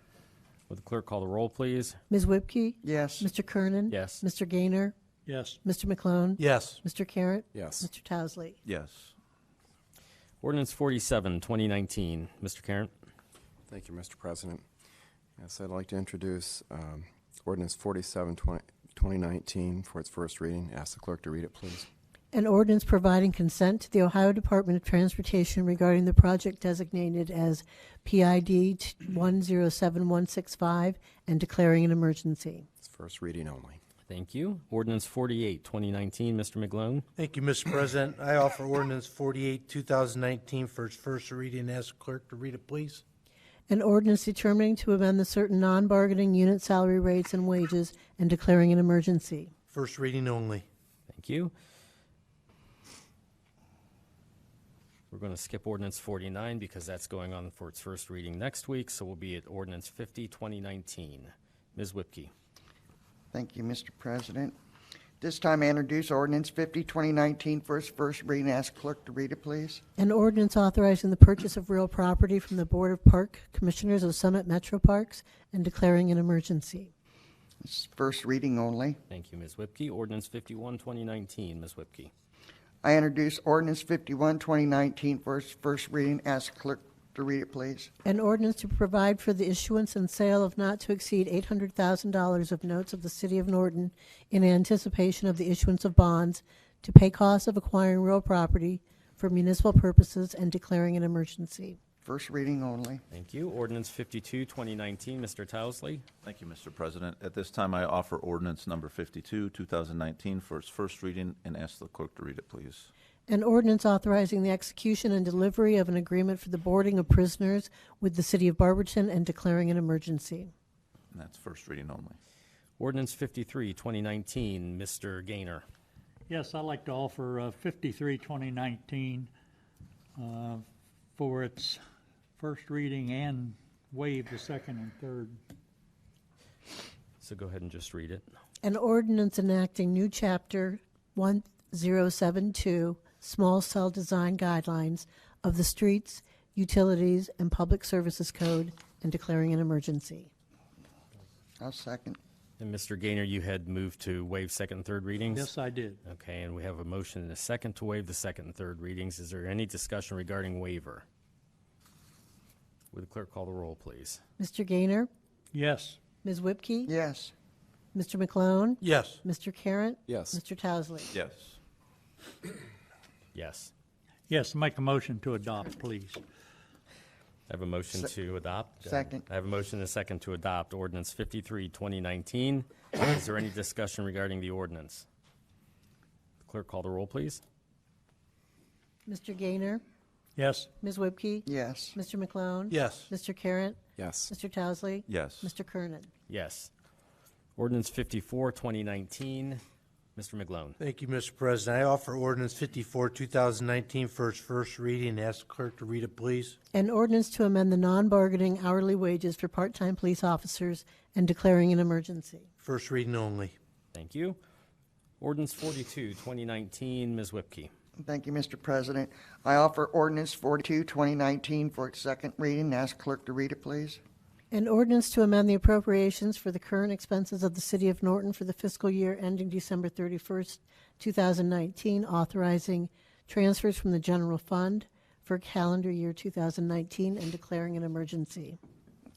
Would the clerk call the roll, please? Ms. Whipke? Yes. Mr. Kernan? Yes. Mr. Gaynor? Yes. Mr. McClone? Yes. Mr. Carratt? Yes. Mr. Towesley? Yes. Ordinance 47, 2019. Mr. Karen? Thank you, Mr. President. Yes, I'd like to introduce um, ordinance 47, 20 2019 for its first reading. Ask the clerk to read it, please. An ordinance providing consent to the Ohio Department of Transportation regarding the project designated as PID 107165 and declaring an emergency. It's first reading only. Thank you. Ordinance 48, 2019. Mr. McGlone? Thank you, Mr. President. I offer ordinance 48, 2019 for its first reading. Ask clerk to read it, please. An ordinance determining to amend the certain non-bargaining unit salary rates and wages and declaring an emergency. First reading only. Thank you. We're going to skip ordinance 49 because that's going on for its first reading next week, so we'll be at ordinance 50, 2019. Ms. Whipke? Thank you, Mr. President. This time I introduce ordinance 50, 2019 for its first reading. Ask clerk to read it, please. An ordinance authorizing the purchase of real property from the Board of Park Commissioners of Summit Metro Parks and declaring an emergency. This is first reading only. Thank you, Ms. Whipke. Ordinance 51, 2019. Ms. Whipke? I introduce ordinance 51, 2019 for its first reading. Ask clerk to read it, please. An ordinance to provide for the issuance and sale of not to exceed $800,000 of notes of the City of Norton in anticipation of the issuance of bonds to pay costs of acquiring real property for municipal purposes and declaring an emergency. First reading only. Thank you. Ordinance 52, 2019. Mr. Towesley? Thank you, Mr. President. At this time, I offer ordinance number 52, 2019, for its first reading, and ask the clerk to read it, please. An ordinance authorizing the execution and delivery of an agreement for the boarding of prisoners with the City of Barberton and declaring an emergency. And that's first reading only. Ordinance 53, 2019. Mr. Gaynor? Yes, I'd like to offer uh, 53, 2019 uh, for its first reading and waive the second and third. So go ahead and just read it. An ordinance enacting new chapter 1072, small cell design guidelines of the Streets, Utilities, and Public Services Code and declaring an emergency. I'll second. And Mr. Gaynor, you had moved to waive second and third readings? Yes, I did. Okay, and we have a motion and a second to waive the second and third readings. Is there any discussion regarding waiver? Would the clerk call the roll, please? Mr. Gaynor? Yes, Ms. Whipke? Yes. Mr. McClone? Yes. Mr. Carratt? Yes. Mr. Towesley? Yes. Yes. yes, make a motion to adopt, please. I have a motion to adopt. Second. I have a motion and a second to adopt ordinance 53, 2019. Is there any discussion regarding the ordinance? Clerk, call the roll, please. Mr. Gaynor? Yes, Ms. Whipke? Yes. Mr. McClone? Yes. Mr. Carratt? Yes. Mr. Towesley? Yes. Mr. Kernan? Yes. Ordinance 54, 2019. Mr. McGlone. Thank you, Mr. President. I offer ordinance 54, 2019 for its first reading. Ask clerk to read it, please. An ordinance to amend the non-bargaining hourly wages for part-time police officers and declaring an emergency. First reading only. Thank you. Ordinance 42, 2019. Ms. Whipke. Thank you, Mr. President. I offer ordinance 42, 2019 for its second reading. Ask clerk to read it, please. An ordinance to amend the appropriations for the current expenses of the City of Norton for the fiscal year ending December 31st, 2019, authorizing transfers from the general fund for calendar year 2019 and declaring an emergency.